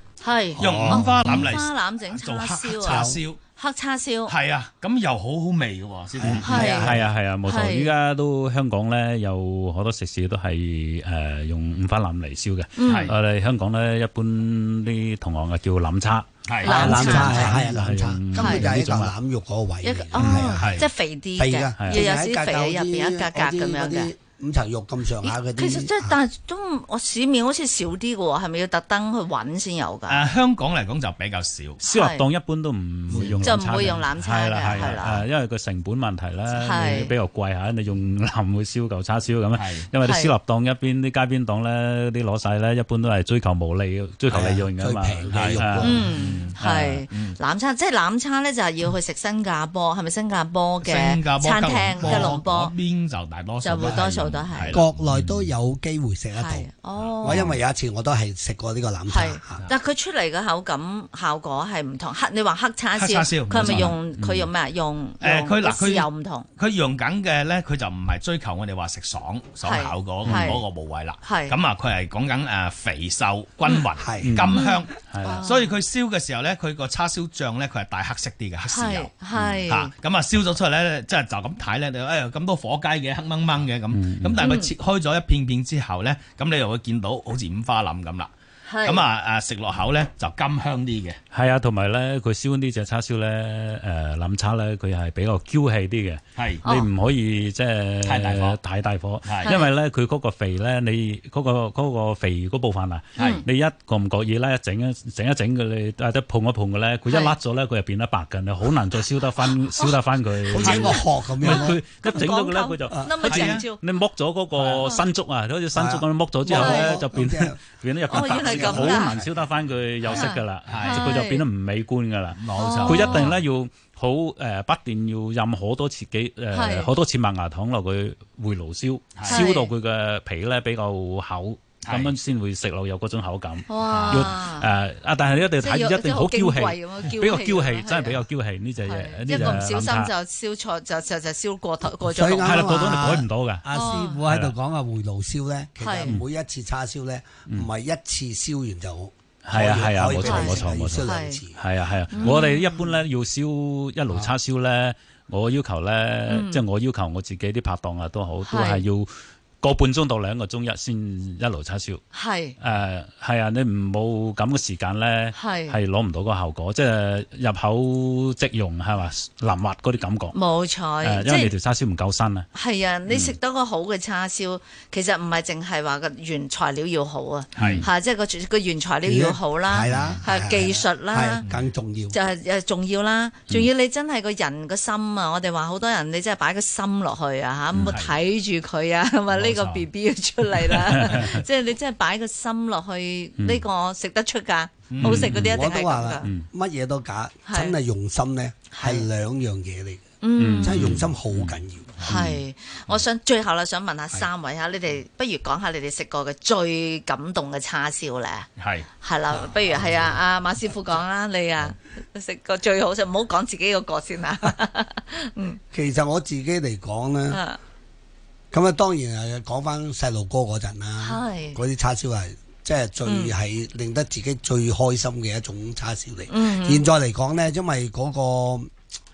係用五花腩嚟哦花腩整做叉黑燒叉啊，燒，黑叉燒係啊，咁又好好味嘅喎，師傅。哦係係啊係啊係啊，冇錯。係依家都香港咧有好多食肆都係誒用五花腩嚟燒嘅。嗯係我哋香港咧一般啲同行啊叫腩叉，係啊冷冷餐餐係係啊冷係餐，根本就係一嚿腩肉嗰個位一嚟個嘅，係啊哦，係啊即係肥啲肥嘅，要㗎淨有係一少格肥格喺入邊一格格咁嗰樣嘅啲嗰。啲五層肉咁上下嗰其啲，實真係，但係都我市面好似少啲嘅喎，係咪要特登去揾先有㗎？誒啊香港嚟講就比較少，燒臘檔一般都唔會用就腩唔叉會嘅用腩叉係啦嘅係係啦啦，誒因為個成本問題啦，係你比較貴嚇，你用腩會燒嚿叉燒咁啊係。因為啲係燒臘檔一邊啲街邊檔咧，啲攞晒咧，一般都係追求毛利、追求利潤㗎嘛。最平嘅肉係啊咯嗯，係攬叉，即係攬叉咧，就係要去食新加坡，係咪新加坡嘅新加坡、餐廳吉吉隆嗰坡？邊就大多數就會多數都係係啦國內都有機會食得到。係哦，我因為有一次我都係食過呢個腩茶係嚇，但佢出嚟嘅口感效果係唔同。黑你話黑叉黑燒叉，燒佢係冇咪錯用嗯佢用咩啊？用誒佢嗱佢又唔同，佢用緊嘅咧，佢就唔係追求我哋話食爽爽口嗰係嗰個部位啦。係嗯咁啊，佢係講緊誒肥瘦均係勻、甘香，哦係啦。所以佢燒嘅時候咧，佢個叉燒醬咧，佢係帶黑色啲嘅黑豉係油。係嚇咁啊，燒咗出嚟咧，即係就咁睇咧，你哎呀咁多火雞嘅黑掹掹嘅咁，咁但係佢切開咗一片片之後咧，咁你又會見到好似五花腩咁啦。係咁啊誒食落口咧就甘香啲嘅。係啊，同埋咧佢燒呢只叉燒咧，誒諗叉咧佢係比較嬌氣啲嘅。係哦你唔可以即係太大火太大火係因為咧佢嗰個肥咧，你嗰、個嗰個肥嗰部分啊係，你一個唔覺意咧，一整一整一整佢，你或者碰一碰佢咧，佢一係甩咗咧，佢就變得白㗎，你好難再燒得翻燒得翻佢。好似一個殼咁佢樣咯。一整咗佢咧，佢就。那麼講啊究，你剝咗嗰個新竹啊，好似新竹咁樣剝咗之後係啊咧，就變哦變咗入哦原來咁邊白㗎好難燒得翻佢有色㗎啦，係佢就變得唔美觀㗎啦。冇哦佢一定咧要好誒、呃不斷要任好多次幾係誒好多次麥芽糖落去回爐燒，係燒到佢嘅皮咧比較厚，係咁樣先會食落有嗰種口感。要誒哇！啊！但係一定要即係有睇，一定好即係好矜貴嬌咁氣樣嬌氣，比較嬌咁樣氣，係啊真係比較嬌氣呢只嘢係呢一隻個唔小心冷茶就燒啊錯，就就就燒過頭過咗所以龍啱係啦，啱過到話你改唔到㗎。啊阿哦師傅喺度講啊，回爐燒咧，其係實每一次叉燒咧，唔係一次燒完就好。嗯係啊可以係啊可以冇錯俾你冇食錯冇錯要燒兩次。係啊係嗯啊，我哋一般咧要燒一爐叉燒咧，我要求咧，即係我要求我自己啲拍檔啊都好，都係嗯係要個半鐘到兩個鐘一先一爐叉燒。係誒係啊，你唔冇咁嘅時間咧，係係攞唔到個效果，即係入口即溶係嘛，淋滑嗰啲感覺。冇誒，錯，即啊因為你係條叉燒唔夠新啊。係啊！你食到個好嘅叉燒，其實唔係淨係話個原材料要好啊，係嚇，即係個個原材料要好啦，係啦，係啊技術啦係啊更重要。就係誒重要啦，仲要你真係個人個心啊！我哋話好多人你真係擺個心落去啊嚇，咁啊睇住佢啊，咁啊呢個冇錯 B B 出嚟啦，即係你真係擺個心落去，呢個食得出㗎，好食嗰啲一定嗯我係咁都話啦㗎，，嗯乜嘢都假，係真係用心咧係係兩樣嘢嚟嘅，嗯。真係用心好緊要。嗯係，我想最後啦，想問下三位啊，你哋嗯不如講下你哋食過嘅最感動嘅叉燒咧，係係啦，不如係啊，阿馬師傅講啦，你啊食過最好食，唔好講自己個個先 啦，其實我自己嚟講咧。啊咁啊，當然係講翻細路哥嗰陣啦，係嗰啲叉燒係即係最係令得自己最開心嘅一種叉燒嚟。嗯現在嚟講呢，因為嗰、個